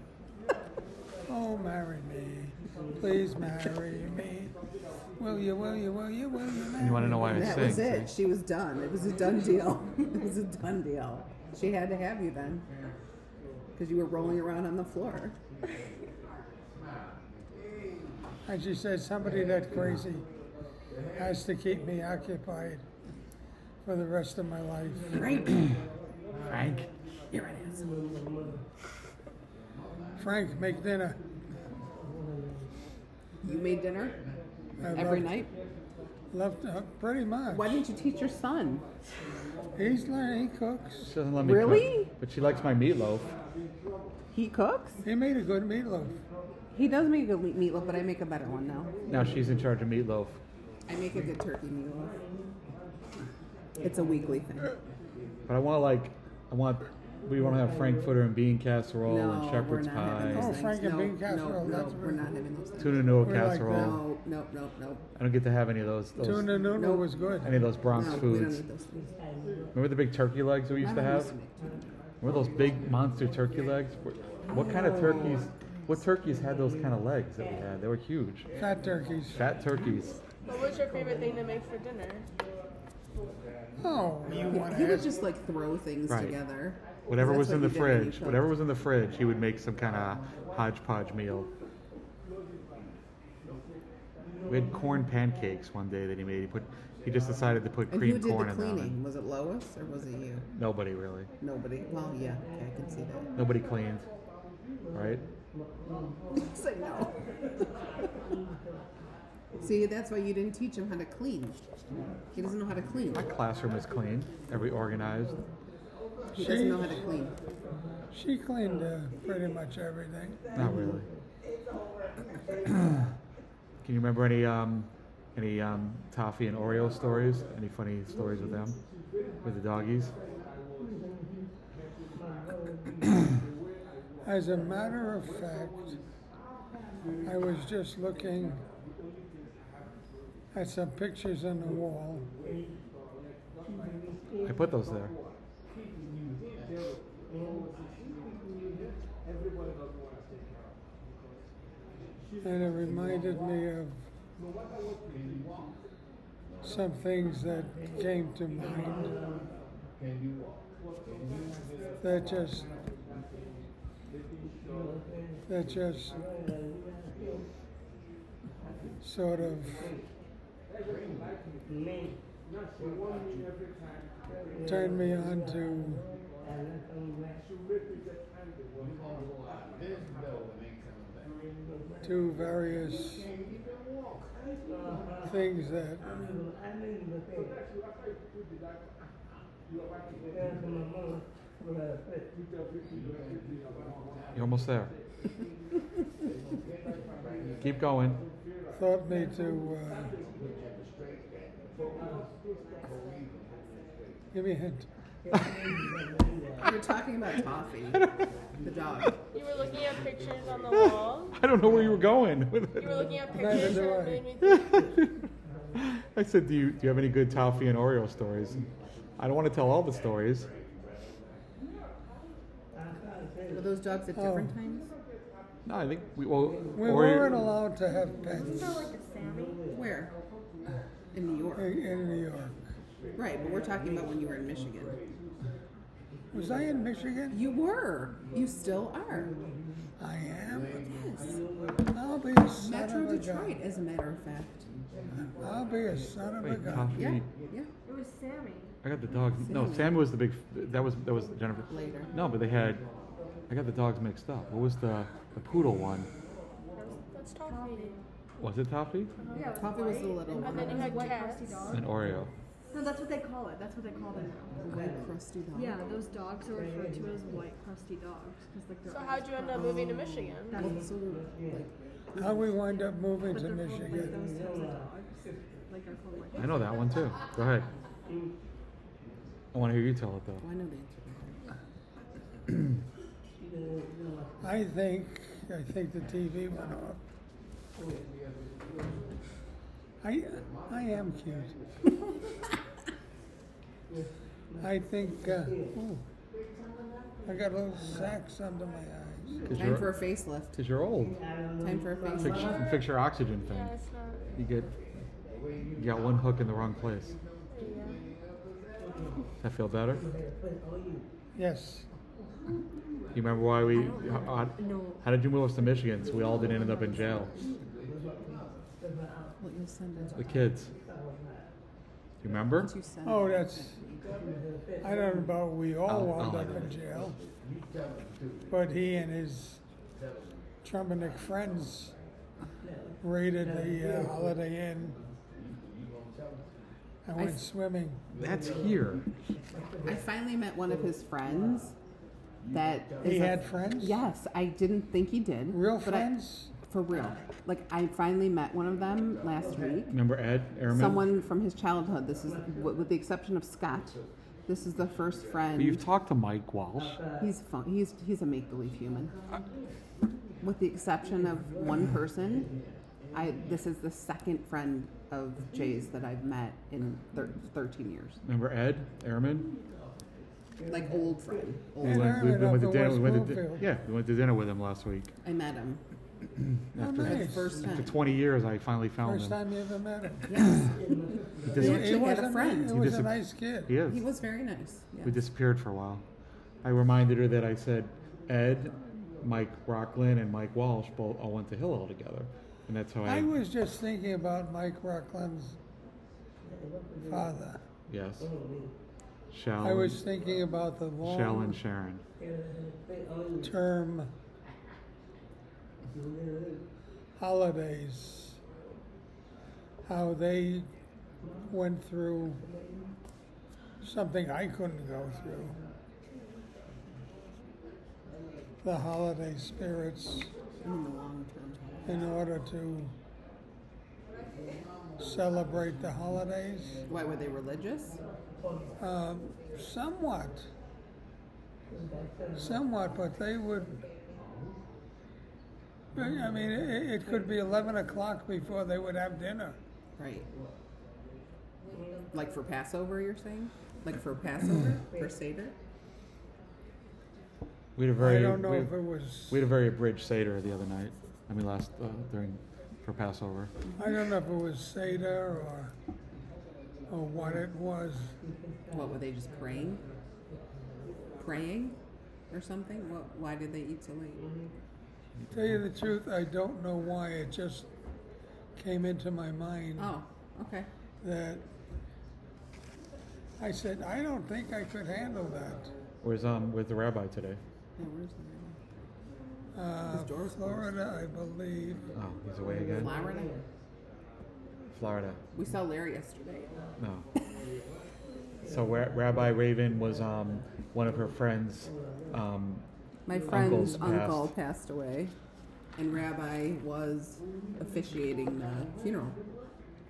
Oh, marry me. Please marry me. Will you, will you, will you, will you marry You want to know why I that sing? was it. She was done. It was a done deal. it was a done deal. She had to have you then, because you were rolling around on the floor. And she said, somebody that crazy has to keep me occupied for the rest of my life. Frank, Frank. you're an. Frank, make dinner. You made dinner I every love- night. Love to, uh, pretty much. Why didn't you teach your son? He's learning. He cooks. She doesn't let me Really? cook, but she likes my meatloaf. He cooks. He made a good meatloaf. He does make a good meatloaf, but I make a better one now. Now she's in charge of meatloaf. I make a good turkey meatloaf. It's a weekly thing. But I want like, I want, we want to have frankfurter and bean casserole no, and we're shepherd's not having pie. those Oh, things. Frank and no, bean casserole, No, that's no, we're right. not having those things. Tuna noodle We like casserole. No, no, no, no. I don't get to have any of those. those Tuna noodle Nope. was good. any of those Bronx no, we don't foods. need those things. Remember the big turkey legs we used to Mama have? to make tuna noodle. Remember those big monster turkey legs? Wh- What kind of turkeys? What turkeys had those kind of legs that we had? They were huge. Fat turkeys. Fat turkeys. What was your favorite thing to make for dinner? Oh, He would just like throw things Right. together. Whatever was in the he did when he fridge, whatever was in the fridge, he would make some kind of hodgepodge meal. We had corn pancakes one day that he made. He put. He just decided to put And cream who did corn the in them. cleaning? Was it Lois or was it you? Nobody really. Nobody. Well, yeah, okay, I can see that. Nobody cleaned. Right? Say no. see, that's why you didn't teach him how to clean. He doesn't know how to clean. My classroom is clean. Every organized. He doesn't know how to clean. She cleaned uh, pretty much everything. Not really. Can you remember any um, any um, toffee and Oreo stories? Any funny stories with them, with the doggies? As a matter of fact, I was just looking at some pictures on the wall. I put those there. And it reminded me of some things that came to mind that just that just sort of turned me on to to various things that You're almost there. Keep going. thought me to uh, give me a hint. You're talking about Toffee, the dog. You were looking at pictures on the wall. I don't know where you were going. You were looking at pictures do and I. made me think. I said, do you, do you have any good toffee and Oreo stories? I don't want to tell all the stories. Were those dogs at different oh. times? No, I think we, well, We Oreo- weren't allowed to have pets Where? In New York. in New York. Right, but we're talking about when you were in Michigan. Was I in Michigan? You were. You still are. I am. Yes. I'll be a son Metro of a Detroit, gun. as a matter of fact. I'll be a son of a gun. toffee. Yeah, yeah. It was Sammy. I got the dogs. No, Sammy. Was the big. That was that was Jennifer. Later. No, but they had. I got the dogs mixed up. What was the the poodle one? That's toffee. Was it toffee Yeah, it was Toffee was the white. little And then you It was had white crusty dog. and Oreo? No, that's what they call it. That's what they call them now. white crusty dog. Yeah, those dogs are referred to as white crusty dogs because like their So eyes how'd you end up moving to Michigan? That's Well, like, How we wind up moving but to they're called like Michigan. those types of dogs. Like they're called white. I know that one too. Go ahead. I want to hear you tell it though. I know the answer to that. I think I think the TV went off. I I am cute. I think uh, ooh, I got little sacks under my eyes. Time for a facelift. cause you're old. Time for a Fix, facelift. fix your oxygen thing. Yeah, it's not. You get. You got one hook in the wrong place. That feel better? Yes. You remember why we? How, No. how did you move us to Michigan? So we all didn't end up in jail. What you'll send it. The kids. You remember? You. Oh, that's. I don't know about we all I'll- wound I'll up in it. jail, but he and his Trumanik friends raided the uh, Holiday Inn I went s- swimming. That's here. I finally met one of his friends that He is a- had friends? Yes, I didn't think he did. Real but I- friends? for real. Like I finally met one of them last week. Remember Ed Ehrman? Someone from his childhood. This is, with the exception of Scott, this is the first But you've talked to Mike Walsh. He's fun. He's he's a make believe human. With the exception of one person, I this is the second friend of Jay's that I've met in thir- 13 years. Remember Ed Ehrman? Like old friend. Old. We Ed went, we, Ehrman we up went to dinner. We went to di- Bloomfield. yeah, we went to dinner with him last week. I met him Oh, After, for the nice. first after time. 20 years, I finally found First him. time you ever met him. He, dis- He actually had a a friend. He He was dis- a nice kid. he is. He was very nice. We disappeared for a while. I reminded her that I said Ed, Mike Rocklin, and Mike Walsh both all went to Hillel together. And that's how I, I was just thinking about Mike Ruckland's father. yes. Shall, I was thinking about the Shall and long Sharon. term holidays, how they went through something I couldn't go through. The holiday spirits I mean, the long term. in order to celebrate the holidays. Why were they religious? Um, somewhat. Somewhat, but they would. I mean, it, it could be 11 o'clock before they would have dinner. Right. Like for Passover, you're saying? Like for Passover? for Seder? We had a very, I don't know we, if it was. we had a very abridged Seder the other night. I mean, last, uh, during, for Passover. I don't know if it was Seder or, or what it was. What were they just praying? Praying or something? What? Why did they eat so late? Tell you the truth, I don't know why. It just came into my mind Oh, okay. that I said, I don't think I could handle that. Where's, um, where's the rabbi today? Yeah, where's the Uh, His door's closed. Florida, I believe. Oh, he's away again? Florida? Florida. We saw Larry yesterday. No. So Ra- Rabbi Raven was, um, one of her friends, um, My friend's uncle passed. passed away, and Rabbi was officiating the funeral.